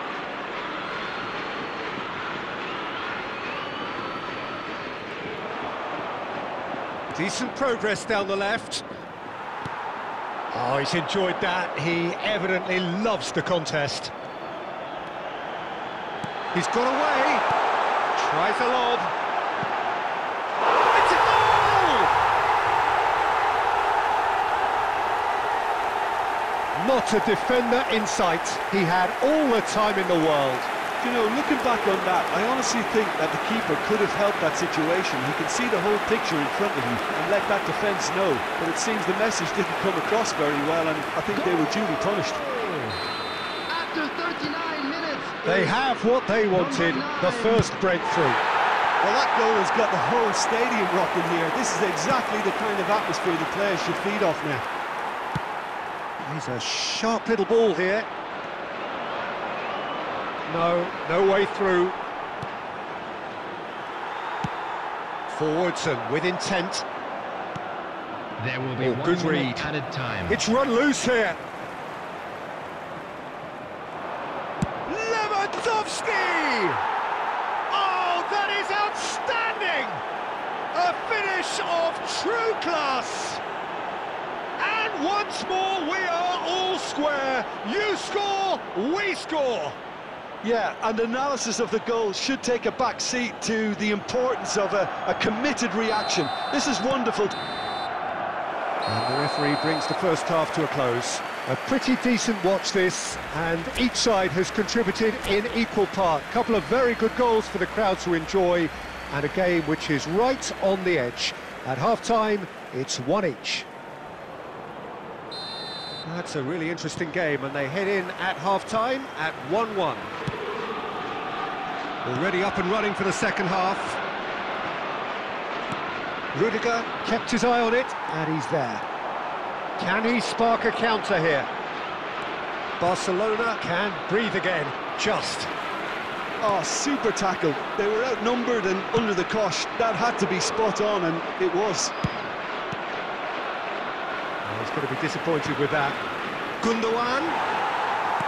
Decent progress down the left. Oh, he's enjoyed that. He evidently loves the contest. He's got away. Tries a lob. It's a goal! Not a defender in sight. He had all the time in the world. You know, looking back on that, I honestly think that the keeper could have helped that situation. He can see the whole picture in front of him and let that defence know. But it seems the message didn't come across very well, and I think they were duly punished. After 39 minutes... They have what they wanted, the first breakthrough. Well, that goal has got the whole stadium rocking here. This is exactly the kind of atmosphere the players should feed off now. He's a sharp little ball here. No, no way through. Forwards and with intent. There will be Oh, one good minute read. added time. It's run loose here. Lewandowski! Oh, that is outstanding! A finish of true class! And once more, we are all square. You score, we score. Yeah, and analysis of the goal should take a back seat to the importance of a, a committed reaction. This is wonderful. And the referee brings the first half to a close. A pretty decent watch this, and each side has contributed in equal part. A Couple of very good goals for the crowd to enjoy, and a game which is right on the edge. At half-time, it's one each. That's a really interesting game, and they head in at half-time at 1-1. Already up and running for the second half. Rudiger kept his eye on it, and he's there. Can he spark a counter here? Barcelona can breathe again, just. Oh, super tackle. They were outnumbered and under the cosh. That had to be spot on, and it was. Oh, he's going to be disappointed with that. Gundogan.